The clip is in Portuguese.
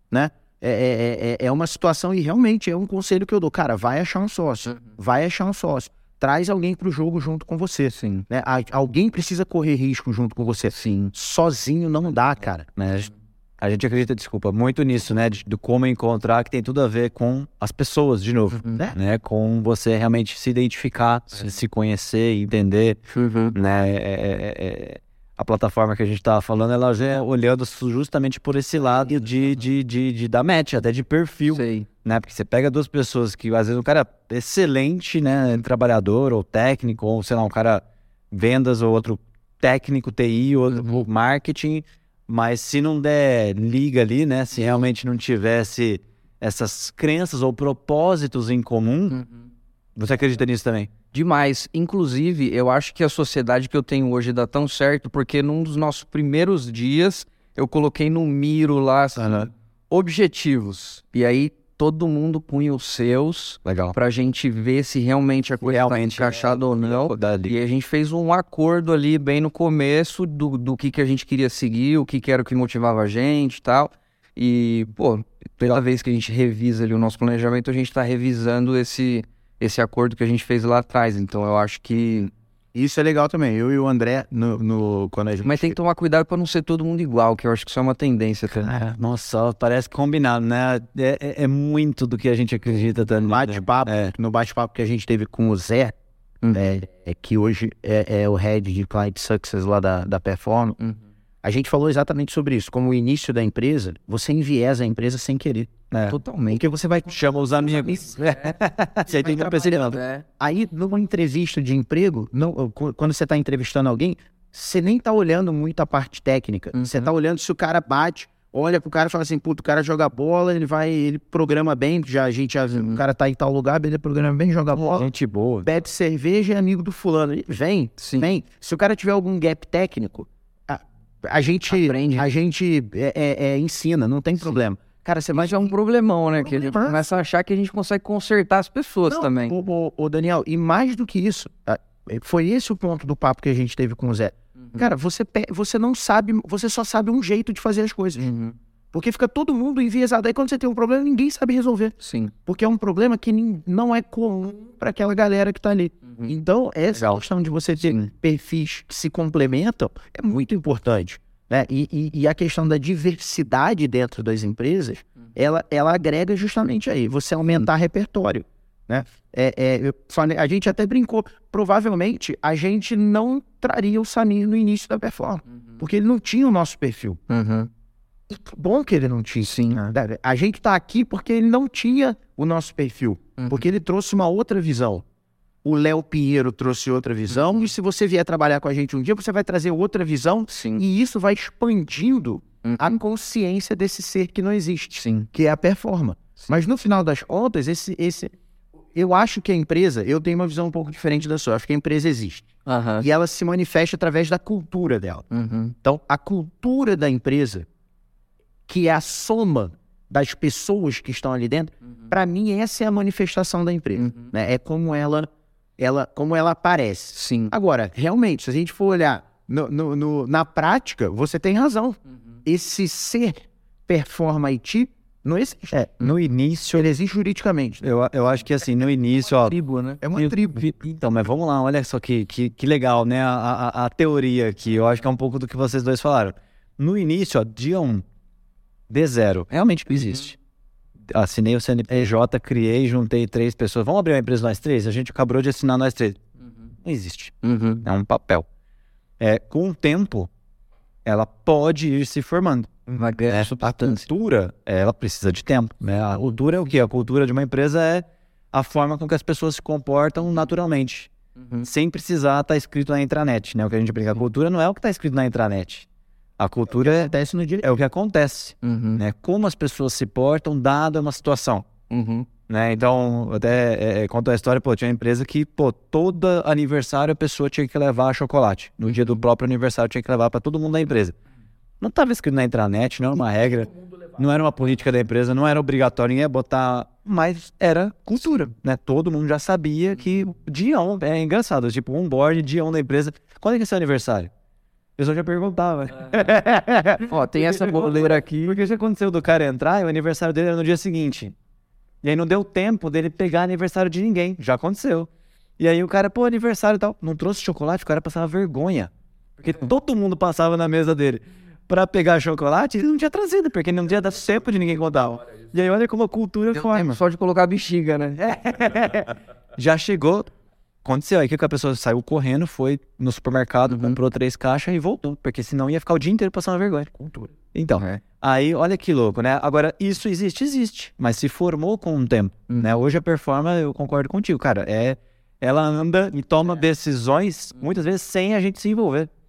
É, é- é- é- é uma situação e realmente é um conselho que eu dou. Cara, vai achar um sócio. Vai achar um sócio. traz alguém pro jogo junto com você. Sim. Né? A- Alguém precisa correr risco junto com você. Sim. Sozinho não dá, cara. né? A gente- A gente acredita, desculpa, muito nisso, né? De, do como encontrar, que tem tudo a ver com as pessoas, de novo, Né? né? Com você realmente se identificar, se se conhecer, entender, né? É- é- é- é- a plataforma que a gente tava falando, ela já é olhando justamente por esse lado de, de, de, de dar match, até de perfil, Sei. né? Porque você pega duas pessoas que, às vezes, um cara excelente, né? Trabalhador ou técnico, ou sei lá, um cara vendas ou outro técnico, TI, outro marketing, mas se não der liga ali, né? Se realmente não tivesse essas crenças ou propósitos em comum, você acredita nisso também? Demais. Inclusive, eu acho que a sociedade que eu tenho hoje dá tão certo, porque num dos nossos primeiros dias, eu coloquei no Miro lá Tá. assim, objetivos. E aí todo mundo punha os seus Legal. pra gente ver se realmente a coisa tá Realmente, encaixada ou não. Dali. E a gente fez um acordo ali bem no começo do, do que, que a gente queria seguir, o que, que era o que motivava a gente e tal. E, pô, toda vez que a gente revisa ali o nosso planejamento, a gente tá revisando esse, esse acordo que a gente fez lá atrás. Então eu acho que. Isso é legal também. Eu e o André, no, no- quando a gente. Mas tem que tomar cuidado pra não ser todo mundo igual, que eu acho que isso é uma tendência também. Ah, nossa, parece combinado, né? É, é- é muito do que a gente acredita também. né? bate-papo, É. no bate-papo que a gente teve com o Zé, Uhum. né, é que hoje é, é o head de client success lá da, da Perform, Uhum. a gente falou exatamente sobre isso. Como o início da empresa, você enviesa a empresa sem querer. É. Totalmente. Porque você vai. Chama os amigos. Você tem que pensar, não, É. Aí, numa entrevista de emprego, não- qu- quando você está entrevistando alguém, você nem tá olhando muito a parte técnica. Uhum. Você tá olhando se o cara bate, olha pro cara e fala assim: puto, o cara joga bola, ele vai, ele programa bem, já, a gente já, o cara tá em tal lugar, ele programa bem, joga bola. Gente boa. bebe cerveja é amigo do fulano. E Vem, Sim. vem. Se o cara tiver algum gap técnico, a, a gente, Aprende. a gente é, é- é, ensina, não tem problema. Cara, você vai Mas é um problemão, né? Que a gente Problemaço. começa a achar que a gente consegue consertar as pessoas Não, também. Ô, ô, ô, Daniel, e mais do que isso, a- foi esse o ponto do papo que a gente teve com o Zé. Hum. Cara, você, pe- você não sabe, você só sabe um jeito de fazer as coisas. Uhum. Porque fica todo mundo enviesado. Aí quando você tem um problema, ninguém sabe resolver. Sim. Porque é um problema que nin- não é comum para aquela galera que tá ali. Então, essa Legal. questão de você ter Sim. perfis que se complementam é muito importante. Né? E, e- e a questão da diversidade dentro das empresas, ela, ela agrega justamente aí, você aumentar repertório. Né? É, é, eu falei- a gente até brincou, provavelmente a gente não traria o Samir no início da performance, porque ele não tinha o nosso perfil. Uhum. E que bom que ele não tinha. Sim. Né? A gente tá aqui porque ele não tinha o nosso perfil, Uhum. porque ele trouxe uma outra visão. O Léo Pinheiro trouxe outra visão, Uhum. e se você vier trabalhar com a gente um dia, você vai trazer outra visão, Sim. e isso vai expandindo Uhum. a consciência desse ser que não existe, Sim. que é a performance. Sim. Mas no final das contas, esse, esse. Eu acho que a empresa, eu tenho uma visão um pouco diferente da sua, eu acho que a empresa existe. Aham. E ela se manifesta através da cultura dela. Uhum. Então, a cultura da empresa, que é a soma das pessoas que estão ali dentro, para mim essa é a manifestação da empresa, Uhum. né? É como ela, ela, como ela aparece. Sim. Agora, realmente, se a gente for olhar no- no- no- na prática, você tem razão. Esse ser performa IT não existe. É, no início, Ele existe juridicamente. eu, eu acho que assim, no início, ó. Tribo, né? É uma eu- tribo. vi- Então, mas vamos lá, olha só que, que, que legal, né? A, a- a teoria aqui, eu acho que é um pouco do que vocês dois falaram. No início, ó, dia 1, de zero, realmente não existe. Assinei o CNPJ, criei, juntei três pessoas. Vamos abrir uma empresa nós três? A gente acabou de assinar nós três. Não existe. Uhum. É um papel. É, com o tempo, ela pode ir se formando. Uma né? grande A substância. cultura, ela precisa de tempo. Né? A cultura é o quê? A cultura de uma empresa é a forma com que as pessoas se comportam naturalmente. Uhum. Sem precisar estar escrito na intranet. Né? O que a gente brinca, a cultura não é o que está escrito na intranet. A cultura É Acontece no dia. Hum. é, é o que acontece. Uhum. Né? Como as pessoas se portam dada uma situação Uhum. né? Então, até é, é, conta a história, pô, tinha uma empresa que, pô, todo aniversário a pessoa tinha que levar chocolate. No dia do próprio aniversário tinha que levar pra todo mundo da empresa. Não estava escrito na intranet, não era uma regra, não era uma política da empresa, não era obrigatório ninguém botar, mas era cultura, né? Todo mundo já sabia que dia 1, é engraçado, tipo, onboard, dia 1 da empresa, quando é que é seu aniversário? O pessoal já perguntava. Ó, tem essa boleira aqui. Porque já aconteceu do cara entrar e o aniversário dele era no dia seguinte. E aí não deu tempo dele pegar aniversário de ninguém. Já aconteceu. E aí o cara, pô, aniversário e tal. Não trouxe chocolate, o cara passava vergonha. Porque Uhum. todo mundo passava na mesa dele pra pegar chocolate e ele não tinha trazido, porque não tinha dado tempo de ninguém contar. E aí olha como a cultura Deu forma. tempo só de colocar a bexiga, né? Já chegou, aconteceu aí que a pessoa saiu correndo, foi no supermercado, comprou três caixas e voltou. Porque senão ia ficar o dia inteiro passando vergonha. Cultura. Então, É. aí olha que louco, né? Agora, isso existe? Existe. Mas se formou com o tempo, né? Hoje a performance, eu concordo contigo, cara, é... Ela anda e toma decisões, muitas vezes, sem a gente se envolver.